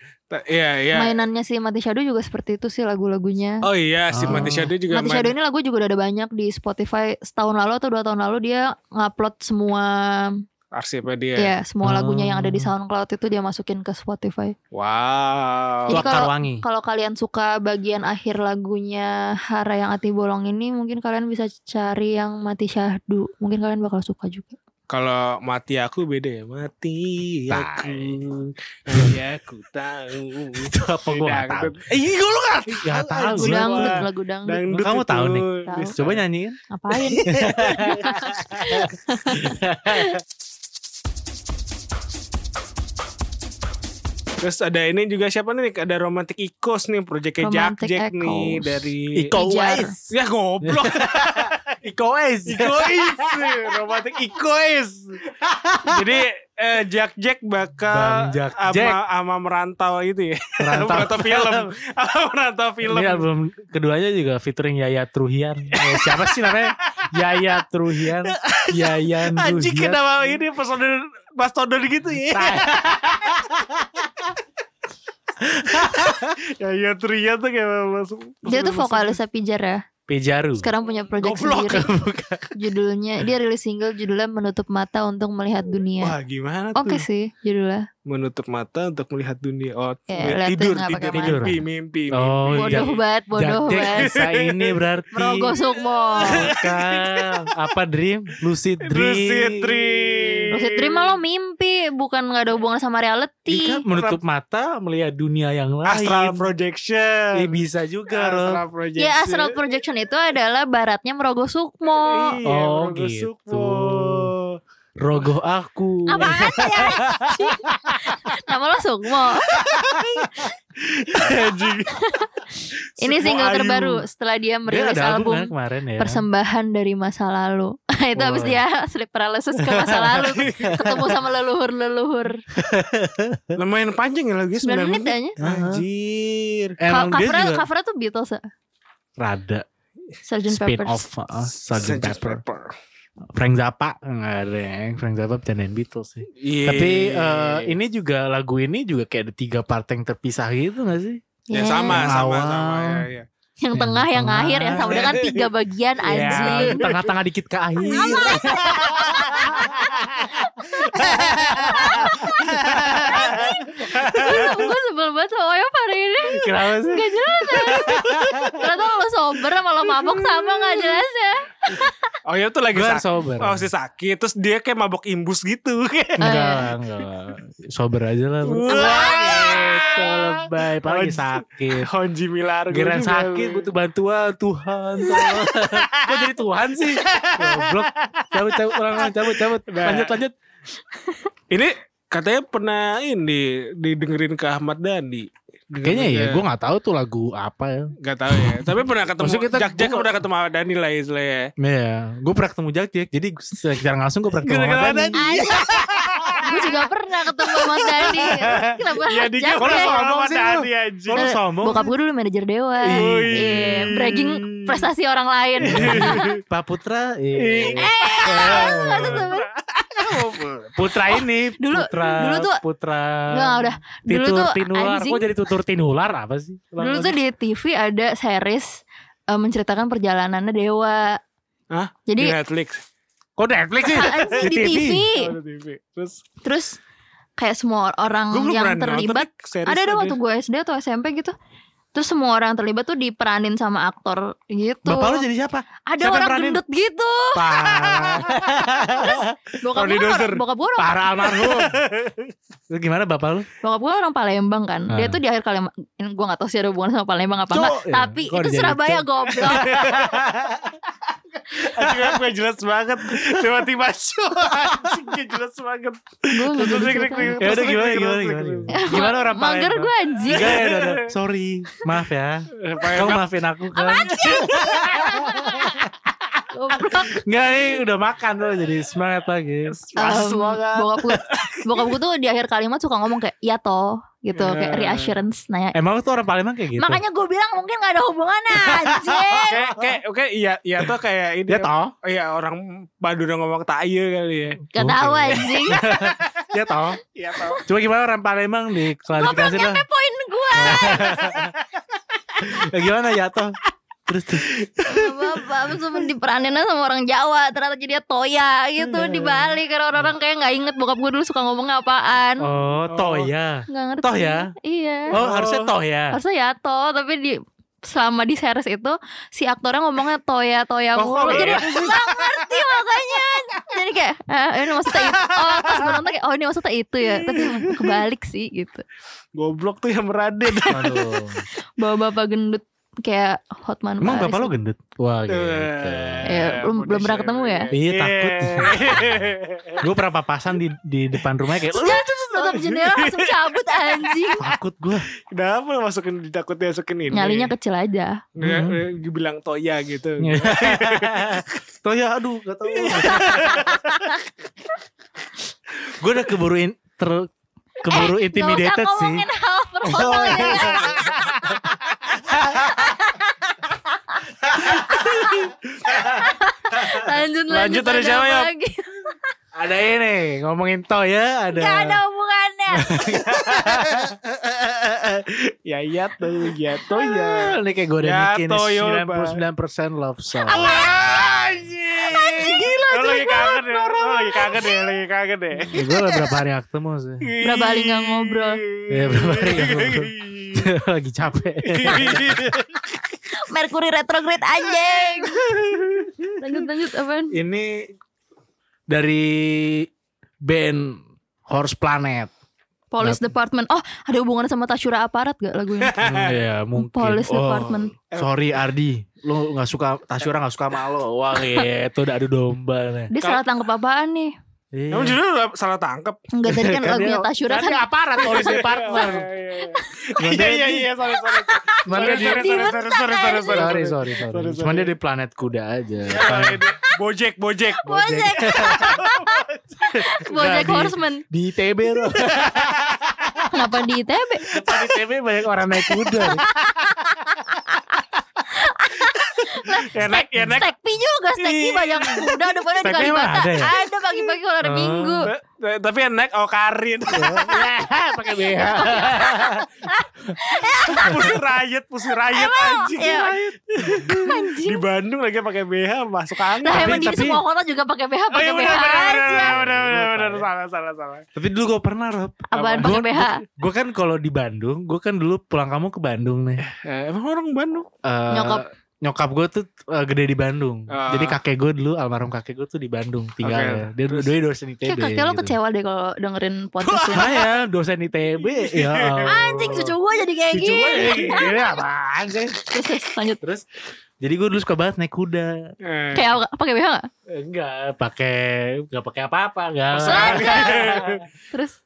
Ta- Iya, iya. Mainannya si Mati Shadow juga seperti itu sih lagu-lagunya. Oh iya, si Oh. Mati Shadow juga Mati main. Shadow ini lagu juga udah ada banyak di Spotify setahun lalu atau dua tahun lalu dia ngupload semua Arsipnya dia. ya semua Oh. lagunya yang ada di Hmm. SoundCloud itu dia masukin ke Spotify. Jadi Wow. Tuak kalau- Karwangi. Kalau kalian suka bagian akhir lagunya Hara yang Ati Bolong ini Mungkin kalian bisa cari yang Mati Syahdu Mungkin kalian bakal suka juga Kalau mati aku beda ya mati aku hanya aku tahu. Itu apa gue gak tau. Dangdut. Ih, gue iya, lu gak Gak tau Lagu Lagu gue. dangdut, apa? lagu dangdut Dangdut Kamu itu. tahu nih? Tahu. Dis- Coba nyanyiin. Ngapain? Terus ada ini juga siapa nih? Ada Romantic Echoes nih, Projectnya Jack Romantic Jack nih Echoes. dari Ijar. Ya goblok. Ikoes. Echoes, Romantic Echoes. Jadi eh, Jack Jack bakal Bang Jack Jack. ama, ama merantau itu ya. Merantau film. Ama merantau film. Ini album keduanya juga featuring Yaya Truhian. Eh, Siapa sih namanya? Yaya Truhian. Yayan Anjing Truhian. kenapa ini personil mastodon gitu ya? ya ya Tria tuh kayak masuk. Dia tuh vokalis Pijar ya Pejaru. Sekarang punya project Goblok. sendiri Judulnya Dia rilis single judulnya Menutup Mata Untuk Melihat Dunia Wah gimana tuh? Oke sih judulnya Menutup mata untuk melihat dunia. Oh, Ya, liatin tidur, nggak tidur, pakai tidur, mata. mimpi, mimpi. Oh, mimpi. iya. Bodoh banget Bodoh Jack Jack banget bisa ini berarti. Merogoh Sukmo Bukan. Apa dream? Lucid dream. Lucid dream. Lucid Dream mah lo mimpi Bukan gak ada hubungan sama reality Iya, menutup mata melihat dunia yang lain. Astral Eh, projection. bisa juga, Rob. Astral projection. Ya astral projection itu adalah baratnya merogoh sukmo. Iya, Oh, Rogo gitu. Sukmo. Rogoh aku. Apaan ya? Nama lo sukmo. Anjing. Ini Sukmo single Ayu. terbaru setelah dia Dia merilis ada album, album kan kemarin ya. Persembahan dari masa lalu. itu habis Wah. dia sleep paralysis ke masa lalu tuh. ketemu sama leluhur-leluhur. Lumayan panjang ya lagunya 9 9 menit menit. aja. Anjir. Ka- Eh, Emang dia Covernya juga covernya tuh Beatles ya. rada Sgt. spin Pepper. off uh, Sgt. Sgt. Pepper. Frank Zappa enggak ada yang Frank Zappa bercandain Beatles sih. Iya. Tapi eh, ini juga lagu ini juga kayak ada tiga part yang terpisah gitu gak sih? ya sama sama Yang awal. sama ya, ya. Yang tengah, yang tengah. akhir, yang sama dengan tiga bagian Ya, anjing. tengah-tengah dikit ke akhir. Gue sebel banget sama Oyo hari ini. Kenapa sih? Gak jelas ya Ternyata lo sober sama lo mabok sama gak jelas ya Oh ya tuh lagi Gue sakit. sober. Oh si sakit terus dia kayak mabok imbus gitu. Enggak, lah, enggak. lah. Sober aja lah. bro. Gitu lebay. Apalagi Anjing. sakit. Honji gitu. Milar Geran sakit butuh bantuan Tuhan. tolong. Kok jadi Tuhan sih? Goblok. Cabut cabut orang orang cabut cabut. Nah. Lanjut lanjut. Ini katanya pernah ini didengerin ke Ahmad Dhani. Dengerin Kayaknya ya, ke- gue nggak tahu tuh lagu apa ya. nggak tahu ya. Tapi pernah ketemu Maksudnya kita- Jack Jack gua- pernah ketemu Ahmad Dhani lah istilahnya. ya. Iya, gue pernah ketemu Jack Jack, jadi secara nggak langsung gue pernah ketemu Gara-gara Ahmad Dhani. Dhani. Gue juga pernah ketemu sama Dani Kenapa Ya di Jack orang ya? sama Ngomong Ahmad sih lu. Dhani anjing. Kok lu sombong? Bokap gue dulu manajer Dewa Ih. Iya, Bragging prestasi orang lain Pak Putra, Eh, iya. Putra ini, Dulu- Putra, dulu tuh- Putra, Enggak udah Dulu Titur tuh Tinular, anjing. kok jadi Tutur Tinular apa sih? Dulu tuh di TV ada series eh, Menceritakan perjalanannya Dewa Hah? Di Jadi Netflix. Kok Netflix sih? apaan sih di TV Oh, di TV. Terus Terus Kayak semua orang gue belum yang pernah terlibat nonton series ada ada waktu gue SD atau SMP gitu terus semua orang yang terlibat tuh diperanin sama aktor gitu Bapak lu jadi siapa? ada siapa yang orang peranin? Ah. gendut gitu Parah, bokap Roni gue orang, Dozer. bokap gue orang parah almarhum. Terus gimana bapak lu? bokap gue orang Palembang kan dia Ah. iya. tuh di akhir Palembang gue gak tahu sih ada hubungan sama Palembang apa Cok, enggak ya. tapi Kok itu dijadiin Surabaya cok? goblok Anjing aku gak jelas banget. Tiba-tiba show. Anjing gak jelas banget. Gue gak jadi Klik, klik, ceritain. klik. Ya udah Terus gimana terus gimana terus gimana. terus. gimana? Gimana orang Mager Palembang? gue anjir Enggak, ya, udah, udah. Sorry, maaf ya. Apa yang Kamu maafin aku kan? Goblok. Enggak, ini udah makan tuh jadi semangat lagi. Um, banget. bokap gue bokap gue tuh di akhir kalimat suka ngomong kayak ya toh gitu kayak Ya. reassurance nah Emang tuh orang Palembang kayak Iya. gitu. makanya gue bilang mungkin gak ada hubungannya anjir Kayak, kayak, oke, iya, iya tuh kayak ini. dia Ya toh, Oh iya orang Badura ngomong tayo kali ya. gak tahu eh. anjing dia Ya toh. Iya tau. Coba gimana orang Palembang goblok diklarifikasi lah. nyampe poin gue Ya, gimana ya toh? Terus terus. bapak cuma diperaninnya sama orang Jawa ternyata jadi toya gitu Iya. di Bali karena orang-orang kayak gak inget bokap gue dulu suka ngomong apaan Oh, toh ya. nggak ngerti Toh ya? iya Oh, harusnya toh ya. harusnya ya toh tapi di selama di series itu si aktornya ngomongnya toya toya Oh, mulu kok jadi iya nggak ngerti makanya jadi kayak ah, ini maksudnya itu oh pas gue nonton kayak oh ini maksudnya itu ya tapi emang kebalik sih gitu Goblok tuh yang meradit. Aduh. bawa bapak gendut kayak Hotman Emang Paris bapak lo gendut? Wah, gitu. Eh, belum- belum pernah ketemu ya? Iya, takut. takut. Gue pernah papasan di di depan rumahnya kayak "Lu, Jangan tutup tutup jendela langsung cabut anjing takut gue. Kenapa masukin ditakut masukin ini? nyalinya Hmm. kecil aja Nggak, eh, dibilang toya gitu. toh ya, aduh, gak tau. gue udah keburuin ter keburu Eh, nggak intimidated usah sih. ngomongin hal Oh, perhotelan iya. ya. lanjut lanjut, Lanjut, ada siapa, Yop? lagi Ada ini ngomongin toh ya, ada. nggak ada hubungannya ya iya tuh, ya toya. Ah, Ini kayak gue udah Ya, bikin toh, ya, 99% love song. Anjing. Gila, lo lagi kangen ya, lo lagi kangen ya, lagi kangen ya. Ya, gue udah berapa hari gak ketemu sih. Berapa kali nggak ngobrol? Iya, berapa kali nggak ngobrol. Lagi capek. Mercury retrograde anjing lanjut lanjut apaan Ini dari band Horse Planet. Police Department oh ada hubungannya sama Tasyura Aparat gak lagu ini Hmm, ya mungkin. Police Oh, Department. Sorry Ardi, lo nggak suka Tasyura nggak suka sama lo. Wah itu udah adu domba nih. dia salah tangkep apaan nih Iya. Kamu jujur lo salah tangkep. enggak tadi kan Kan lagunya dia- Tasyura kan dia aparat Police Department. Iya iya iya sorry sorry. Cuman dia- sorry, sorry, sorry, sorry, sorry, sorry, Sorry, sorry. sorry, sorry. Iya, Sorry, Cuman sorry. dia di planet kuda aja. Bojek bojek. Bojek Bojek Nggak, di- Horseman Di ITB lo. Kenapa di ITB Depan ITB banyak orang naik kuda. Ya naik ya Iya, naik. Stek Pi juga Stek Pi banyak kuda depannya di Stek Pi Iya. emang Kalibata ada Ada, ya? pagi-pagi kalau hari Oh. Minggu Tapi yang naik oh Karin. Ya, Pakai BH. Pusir rayet, pusir rayet anjing. iya. rayet. Anjing Di Bandung lagi pakai BH masuk angin. Nah Tapi- emang di tapi- semua kota juga pakai BH Oh Pakai iya BH benar aja. benar benar benar benar benar salah salah salah. Tapi dulu gue pernah Rob. Apaan Gua- pakai BH Gue kan kalau di Bandung, gue kan dulu pulang kamu ke Bandung nih. Emang orang Bandung. Eh, Nyokap. Nyokap gue tuh eh, gede di Bandung. Ah. Jadi kakek gue dulu, almarhum kakek gue tuh di Bandung tinggalnya. Dia terus? dua dosen ITB. Kayak kakek lo gitu. kecewa deh kalau dengerin podcast ini Saya dosen ITB. ya Allah. Anjing cucu gue jadi kayak Cucu gini gue ya, gini apaan sih? Terus terus, lanjut Terus jadi gue dulu suka banget naik kuda. Eh, Kayak apa- pakai BH gak? Enggak, pakai enggak pakai apa-apa, enggak. Terus